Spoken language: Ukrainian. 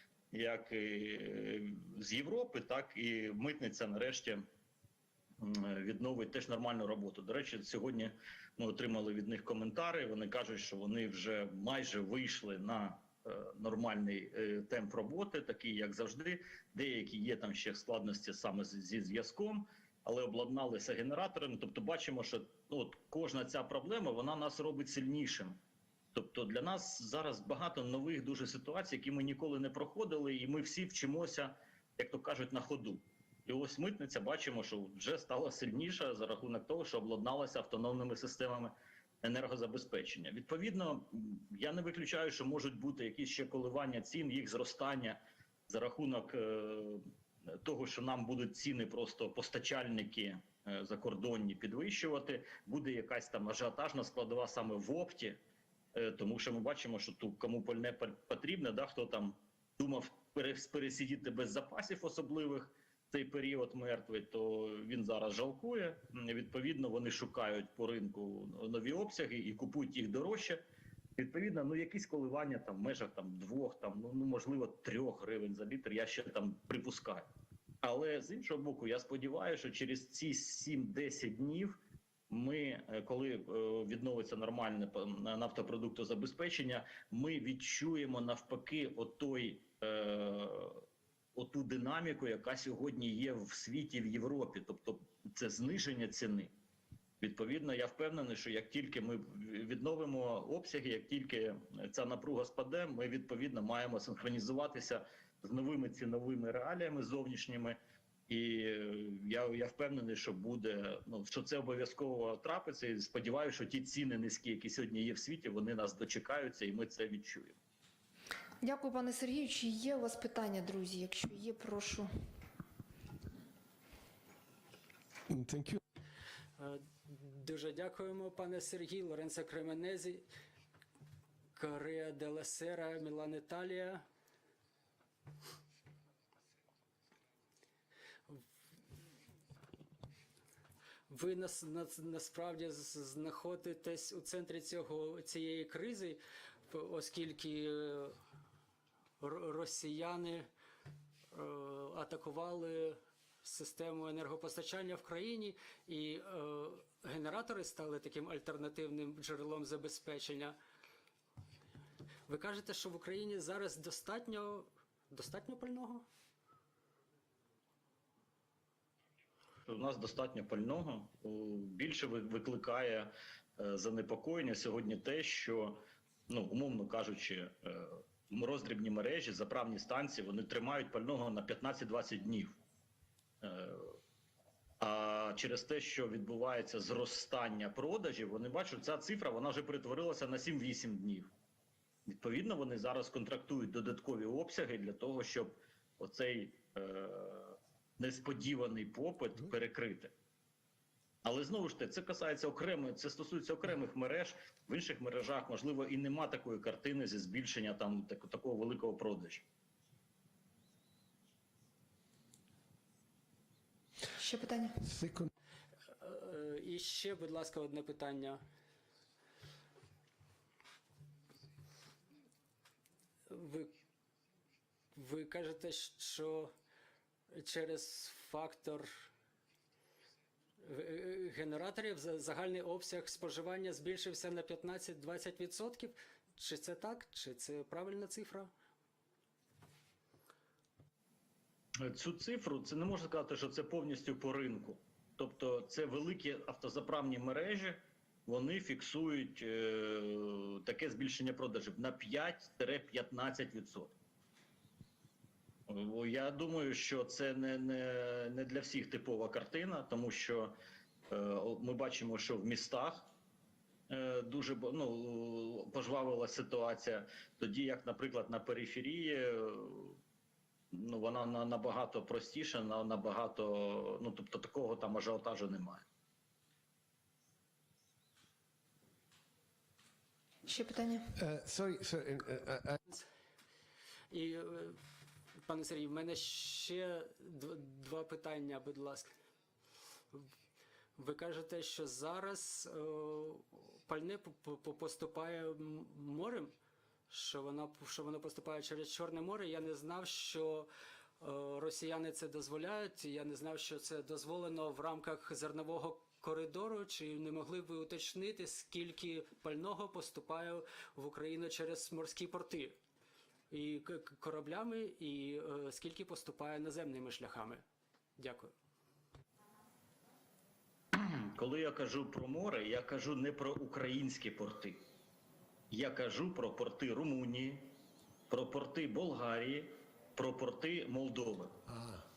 як е, з Європи, так і митниця нарешті відновить теж нормальну роботу. До речі, сьогодні ми отримали від них коментари. Вони кажуть, що вони вже майже вийшли на е, нормальний е, темп роботи, такий як завжди. Деякі є там ще складності саме зі зв'язком, але обладналися генераторами. Тобто, бачимо, що ну, от кожна ця проблема вона нас робить сильнішим. Тобто для нас зараз багато нових дуже ситуацій, які ми ніколи не проходили, і ми всі вчимося, як то кажуть, на ходу. І ось митниця бачимо, що вже стала сильніша за рахунок того, що обладналася автономними системами енергозабезпечення. Відповідно, я не виключаю, що можуть бути якісь ще коливання цін, їх зростання за рахунок е, того, що нам будуть ціни просто постачальники е, закордонні підвищувати. Буде якась там ажіотажна складова саме в опті. Е, тому що ми бачимо, що тут кому пальне потрібне, да, хто там думав пере- пересидіти без запасів особливих цей період мертвий, то він зараз жалкує. Відповідно, вони шукають по ринку нові обсяги і купують їх дорожче. Відповідно, ну якісь коливання там в межах там двох, там ну, ну можливо трьох гривень за літр. Я ще там припускаю. Але з іншого боку, я сподіваюся, що через ці 7-10 днів ми, е, коли е, відновиться нормальне п- нафтопродуктозабезпечення, ми відчуємо навпаки отой, е, оту динаміку, яка сьогодні є в світі в Європі, тобто це зниження ціни. Відповідно, я впевнений, що як тільки ми відновимо обсяги, як тільки ця напруга спаде, ми відповідно маємо синхронізуватися з новими ціновими реаліями зовнішніми. І е, я, я впевнений, що буде ну що це обов'язково трапиться. І сподіваюся, що ті ціни низькі, які сьогодні є в світі, вони нас дочекаються, і ми це відчуємо. Дякую, пане Сергію. Чи є у вас питання, друзі? Якщо є, прошу. Thank you. Е, Дуже дякуємо, пане Сергій, Лоренцо Кременезі, Корея Дела Сера, Мілан Італія. Ви нас, нас, насправді знаходитесь у центрі цього, цієї кризи, оскільки е, росіяни е, атакували систему енергопостачання в країні, і е, генератори стали таким альтернативним джерелом забезпечення. Ви кажете, що в Україні зараз достатньо, достатньо пального? У нас достатньо пального. Більше ви- викликає е, занепокоєння сьогодні те, що ну умовно кажучи, роздрібні мережі, заправні станції вони тримають пального на 15-20 днів. Е, А через те, що відбувається зростання продажів, вони бачать, ця цифра вона вже перетворилася на 7-8 днів. Відповідно, вони зараз контрактують додаткові обсяги для того, щоб оцей е, несподіваний попит перекрити. Але знову ж таки, це касається окремої, це стосується окремих мереж. В інших мережах, можливо, і нема такої картини зі збільшення там так, такого великого продажу. Ще питання? Second, Е, І ще, будь ласка, одне питання. Ви, ви кажете, що через фактор генераторів за- загальний обсяг споживання збільшився на 15-20%. Чи це так? Чи це правильна цифра? Цю цифру це не можна сказати, що це повністю по ринку. Тобто, це великі автозаправні мережі, вони фіксують е, таке збільшення продажів на 5-15%. Я думаю, що це не, не, не для всіх типова картина, тому що е, ми бачимо, що в містах е, дуже ну, пожвавила ситуація, тоді як, наприклад, на периферії. е, ну вона на набагато простіша, на набагато, ну тобто такого там ажіотажу немає. Ще питання? uh, sorry, sorry, uh, uh, uh, І, е, пане Сергій, в мене ще дв- два питання, будь ласка. Ви кажете, що зараз е, пальне по- по- по- поступає морем, що воно, що воно поступає через Чорне море. Я не знав, що е, росіяни це дозволяють. Я не знав, що це дозволено в рамках зернового коридору. Чи не могли б ви уточнити, скільки пального поступає в Україну через морські порти? І кораблями, і е, скільки поступає наземними шляхами? Дякую. Коли я кажу про море, я кажу не про українські порти. Я кажу про порти Румунії, про порти Болгарії, про порти Молдови. Ah,